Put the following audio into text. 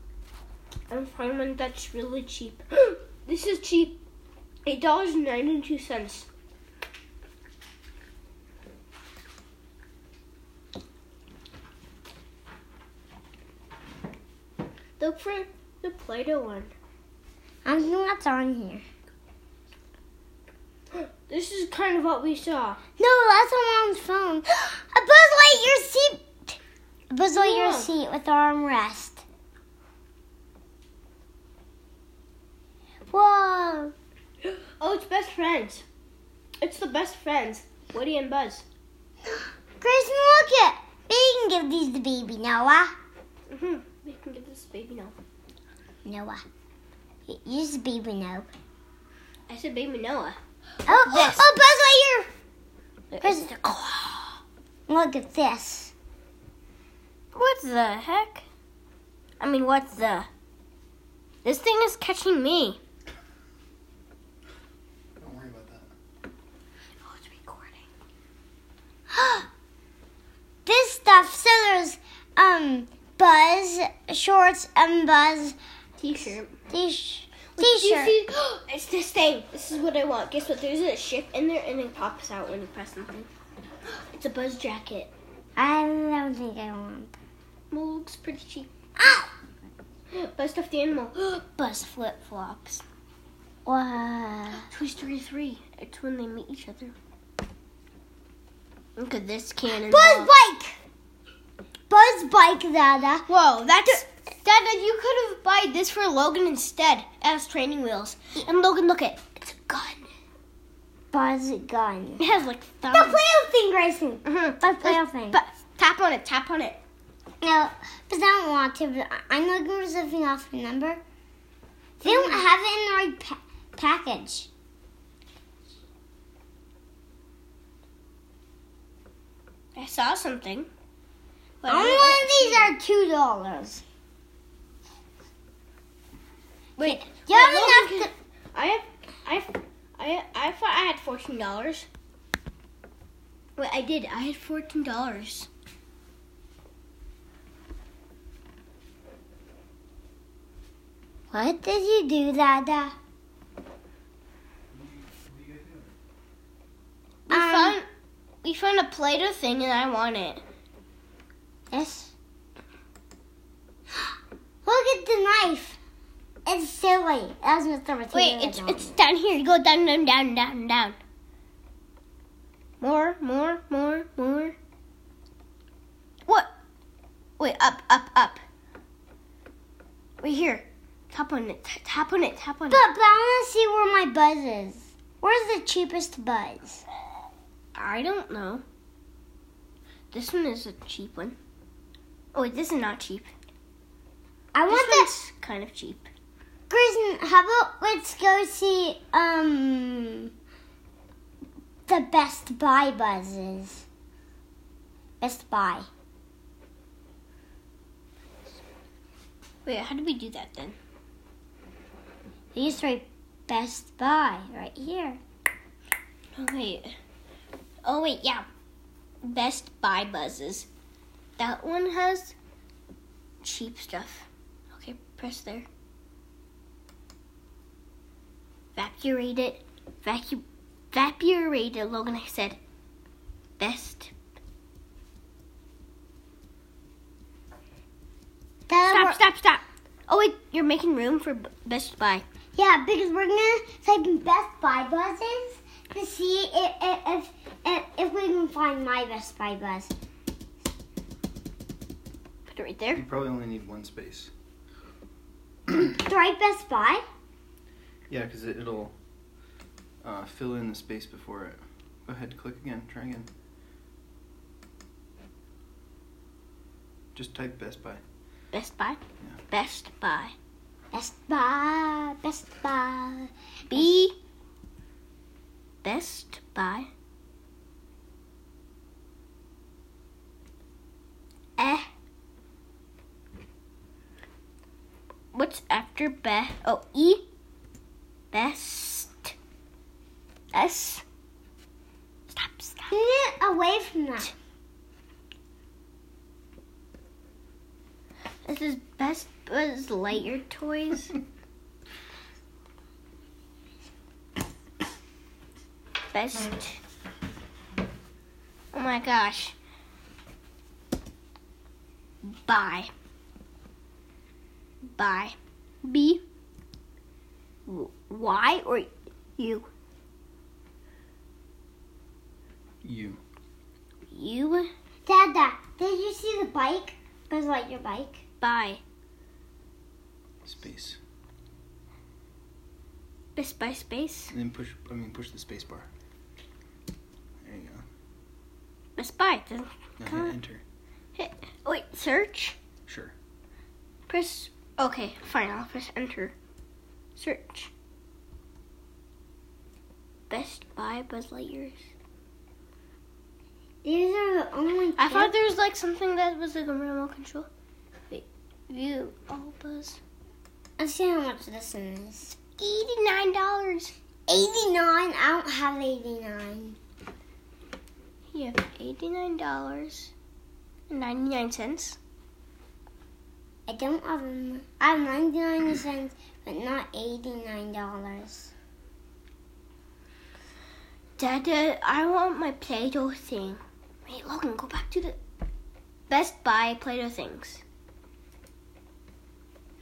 I'm find one that's really cheap. this is cheap. Eight dollars and ninety-two cents. Look for the Play-Doh one. I don't think that's on here. This is kind of what we saw. No, that's on mom's phone. A Buzz Lightyear seat. A Buzz Yeah. Lightyear seat with armrest. Whoa. Oh, it's best friends. It's the best friends, Woody and Buzz. Grayson, look it. We can give these to baby Noah. hmm We can give this baby no. Noah. Use baby Noah. I said baby Noah. Oh, Yes. oh, Buzz Lightyear. It- Grayson, oh, look at this. What the heck? I mean, what the? This thing is catching me. Don't worry about that. Oh, it's recording. this stuff. So there's um Buzz shorts and Buzz T-shirt. t-sh- Wait, do you t-shirt. see- it's this thing. This is what I want. Guess what? There's a ship in there, and it pops out when you press something. It's a buzz jacket. I don't think I want. Well, looks pretty cheap. Ah! Ow! Buzz stuffed animal. Buzz flip flops. Wow. Toy Story 3. It's when they meet each other. Look at this cannon. Buzz bike. Buzz bike, Dada. Whoa, that's. Dada, you could have bought this for Logan instead as training wheels. And Logan, look it. It's a gun. Buzz gun. It has like The thumbs. playoff thing, Grayson. Mhm. The playoff thing. But tap on it, tap on it. No, but I don't want to. But I- I'm looking for something else. Remember, they don't have it in the right pa- package. I saw something. But Only one of these are two dollars. Wait, You have Logan enough. can- To- I have, I, have, I, I thought I had fourteen dollars. Wait, I did. I had fourteen dollars. what did you do, Dada? What are you guys doing? We Um, found, we found a Play-Doh thing, and I want it. This. Look at the knife. It's silly. That's Mr. Potato. Wait, it's it's down here. You go down, down, down, down, down. More, more, more, more. What? Wait, up, up, up. Right here. Tap on it. t- Tap on it. Tap on But, it. but I want to see where my buzz is. Where's the cheapest buzz? I don't know. This one is a cheap one. Oh, wait, this is not cheap. I This want the one's kind of cheap. Grayson. How about let's go see um the Best Buy buzzes. Best Buy. Wait, how do we do that then? These right Best Buy right here. Oh wait. Oh wait, yeah. Best Buy buzzes. That one has cheap stuff. Okay, press there. Evaporate it. Vacuum. Evaporate it. Logan, I said. Best. That Stop! Stop! Stop! Oh wait, you're making room for B- Best Buy. Yeah, because we're gonna type in Best Buy buzzes to see if if, if if we can find my Best Buy buzz. Put it right there. You probably only need one space. The right Best Buy. Yeah, because it, it'll uh, fill in the space before it. Go ahead, click again. Try again. Just type Best Buy. Best Buy. Best Buy. Best Buy. Best Buy. B. Best Buy. Eh. What's after be? Oh, E. Best. S. Stop, stop. Get away from that. It's says Best Buzz Lightyear toys. Best. Oh my gosh. Bye. Bye. B. W- Y or U? You. You. Dad, Dad, did you see the bike? Buzz Lightyear bike. Bye. Space. Best Buy Space. And then push, I mean, push the space bar. There you Best Buy. Then go. Now Huh? hit enter. hit. Wait, search? Sure. Press. Okay, fine. I'll press enter. Search. Best Buy Buzz Lightyears. These are the only. I two- thought there was like something that was like a remote control. Wait, view all Buzz. I see how much this one is. Eighty-nine dollars. Eighty nine. I don't have eighty nine. You have eighty-nine dollars and ninety-nine cents. I don't have. n- I have ninety nine cents, but not eighty nine dollars. Dad, Dad, I want my Play-Doh thing. Wait, Logan, go back to the Best Buy Play-Doh things.